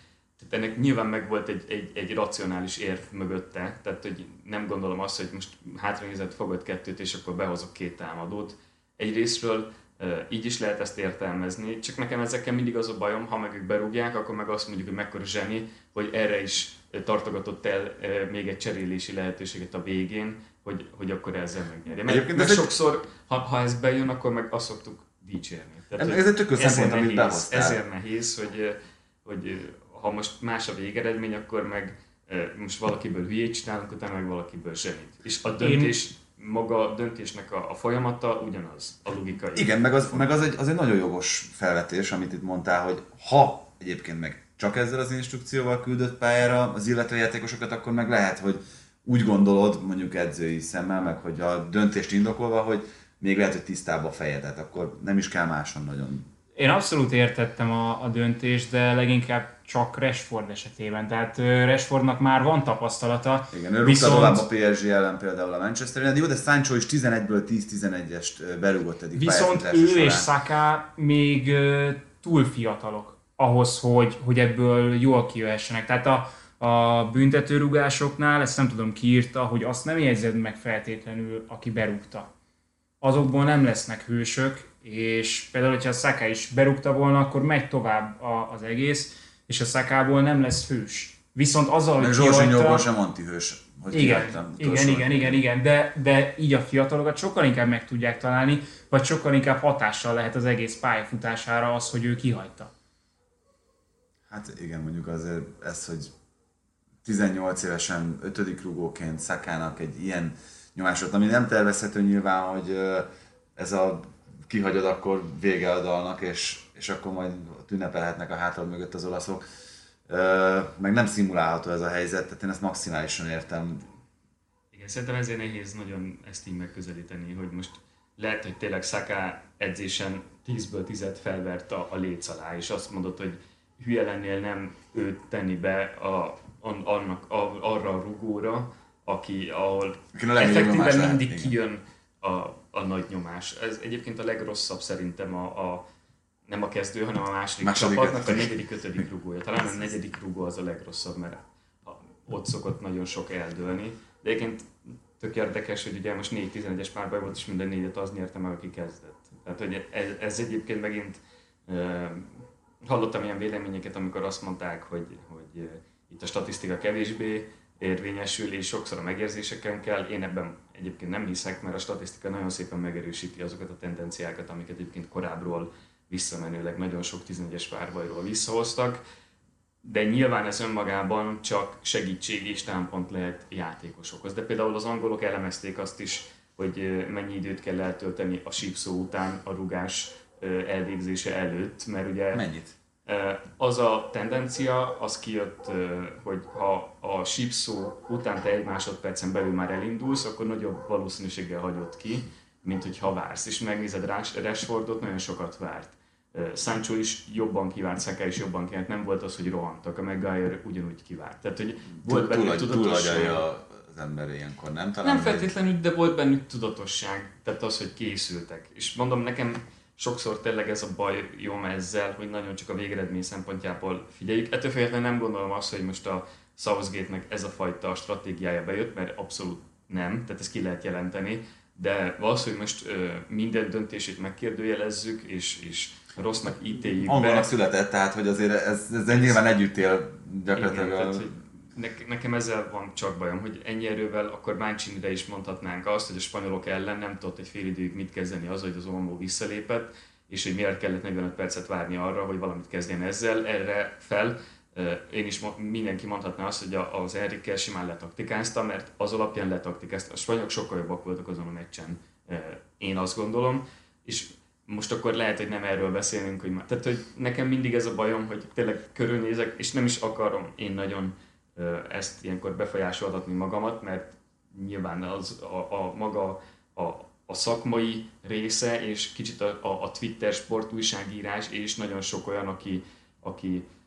tehát ennek nyilván meg volt egy, egy, egy racionális érv mögötte, tehát hogy nem gondolom azt, hogy most hátranézett fogod kettőt, és akkor behozok két támadót. Egyrésztről így is lehet ezt értelmezni, csak nekem ezekkel mindig az a bajom, ha meg ők berúgják, akkor meg azt mondjuk, hogy mekkora zseni, hogy erre is tartogatott el még egy cserélési lehetőséget a végén, hogy, hogy akkor ezzel megnyerje. Mert, Egyébként mert ez egy- sokszor, ha, ha ez bejön, akkor meg azt szoktuk dicsérni. Ez- hogy ez egy tök szempont, amit behoztál. Ezért nehéz, hogy, hogy ha most más a végeredmény, akkor meg most valakiből hülyét csinálunk, utána meg valakiből zsenit. És a döntés, maga a döntésnek a, a folyamata ugyanaz, a logikai. Igen, meg az, meg az, egy, az egy nagyon jogos felvetés, amit itt mondtál, hogy ha egyébként meg csak ezzel az instrukcióval küldött pályára az illető játékosokat, akkor meg lehet, hogy úgy gondolod, mondjuk edzői szemmel, meg hogy a döntést indokolva, hogy még lehet, hogy tisztább a fejed, tehát akkor nem is kell máson nagyon. Én abszolút értettem a, a döntést, de leginkább csak Rashford esetében. Tehát Rashfordnak már van tapasztalata. Igen, ő rúgta tovább a PSG ellen például a Manchester United, jó, de Sancho is 11-ből 10-11-est berúgott eddig Viszont ő és során. Saka még túl fiatalok ahhoz, hogy, hogy ebből jól kijöhessenek. Tehát a, a büntetőrugásoknál, ezt nem tudom ki írta, hogy azt nem jegyzed meg feltétlenül, aki berúgta. Azokból nem lesznek hősök, és például, hogyha a Saka is berúgta volna, akkor megy tovább a, az egész, és a Szakából nem lesz hős. Viszont azzal, hogy Zsorzsinyóból kihagyta- sem antihős. Hogy igen, igen, igen, igen, igen, de, de így a fiatalokat sokkal inkább meg tudják találni, vagy sokkal inkább hatással lehet az egész pályafutására az, hogy ő kihagyta. Hát igen, mondjuk azért ez, hogy 18 évesen ötödik rugóként Szakának egy ilyen nyomásot, ami nem tervezhető nyilván, hogy ez a kihagyod, akkor vége a dalnak, és, és akkor majd ünnepelhetnek a hátad mögött az olaszok. Meg nem szimulálható ez a helyzet, tehát én ezt maximálisan értem. Igen, szerintem ezért nehéz nagyon ezt így megközelíteni, hogy most lehet, hogy tényleg Saka edzésen 10-ből 10 felvert a, a léc alá, és azt mondott, hogy hülye lennél nem őt tenni be a, an- annak, a, arra a rugóra, aki, ahol Akin a legnagyobb nyomás effektíven mindig kijön a, a nagy nyomás. Ez egyébként a legrosszabb szerintem a, a nem a kezdő, hanem a második, Második, csapatnak a negyedik, ötödik rugója. Talán a negyedik rugó az a legrosszabb, mert ott szokott nagyon sok eldőlni. De egyébként tök érdekes, hogy ugye most 4-11-es párbaj volt, és minden négyet az nyerte meg, aki kezdett. Tehát, hogy ez, ez egyébként megint uh, hallottam ilyen véleményeket, amikor azt mondták, hogy, hogy uh, itt a statisztika kevésbé érvényesül, és sokszor a megérzéseken kell. Én ebben egyébként nem hiszek, mert a statisztika nagyon szépen megerősíti azokat a tendenciákat, amiket egyébként korábbról visszamenőleg nagyon sok 11-es párbajról visszahoztak de nyilván ez önmagában csak segítség és támpont lehet játékosokhoz. De például az angolok elemezték azt is, hogy mennyi időt kell eltölteni a sípszó után a rugás elvégzése előtt, mert ugye Mennyit? Az a tendencia, az kijött, hogy ha a sípszó után te egy másodpercen belül már elindulsz, akkor nagyobb valószínűséggel hagyod ki, mint hogyha vársz. És megnézed Rash- Rashfordot, nagyon sokat várt. Sancho is jobban kivárt, Saka is jobban kivárt, nem volt az, hogy rohantak, a Maguire ugyanúgy kivárt. Tehát, hogy volt túl, túl, tudatosság. az ember ilyenkor, nem? Talán Nem feltétlenül, de volt bennük tudatosság, tehát az, hogy készültek. És mondom, nekem sokszor tényleg ez a baj jó ezzel, hogy nagyon csak a végeredmény szempontjából figyeljük. Ettől függetlenül nem gondolom azt, hogy most a Southgate-nek ez a fajta stratégiája bejött, mert abszolút nem, tehát ezt ki lehet jelenteni, de az, hogy most ö, minden döntését megkérdőjelezzük, és, és rossznak ítéljük Angolnak be. született, tehát hogy azért ez, ez nyilván együtt él gyakorlatilag. Igen, a- tehát, hogy ne, nekem ezzel van csak bajom, hogy ennyi erővel akkor Mancini-re is mondhatnánk azt, hogy a spanyolok ellen nem tudott egy fél időig mit kezdeni az, hogy az Olmó visszalépett, és hogy miért kellett 45 percet várni arra, hogy valamit kezdjen ezzel, erre fel. Én is mindenki mondhatná azt, hogy az Enrique simán letaktikázta, mert az alapján letaktikázta. A spanyolok sokkal jobbak voltak azon a meccsen, én azt gondolom, és most akkor lehet, hogy nem erről beszélünk, hogy már. Tehát, hogy nekem mindig ez a bajom, hogy tényleg körülnézek, és nem is akarom én nagyon ezt ilyenkor befolyásoltatni magamat, mert nyilván az a, a maga a, a szakmai része, és kicsit a, a, a Twitter sportújságírás, és nagyon sok olyan, aki, aki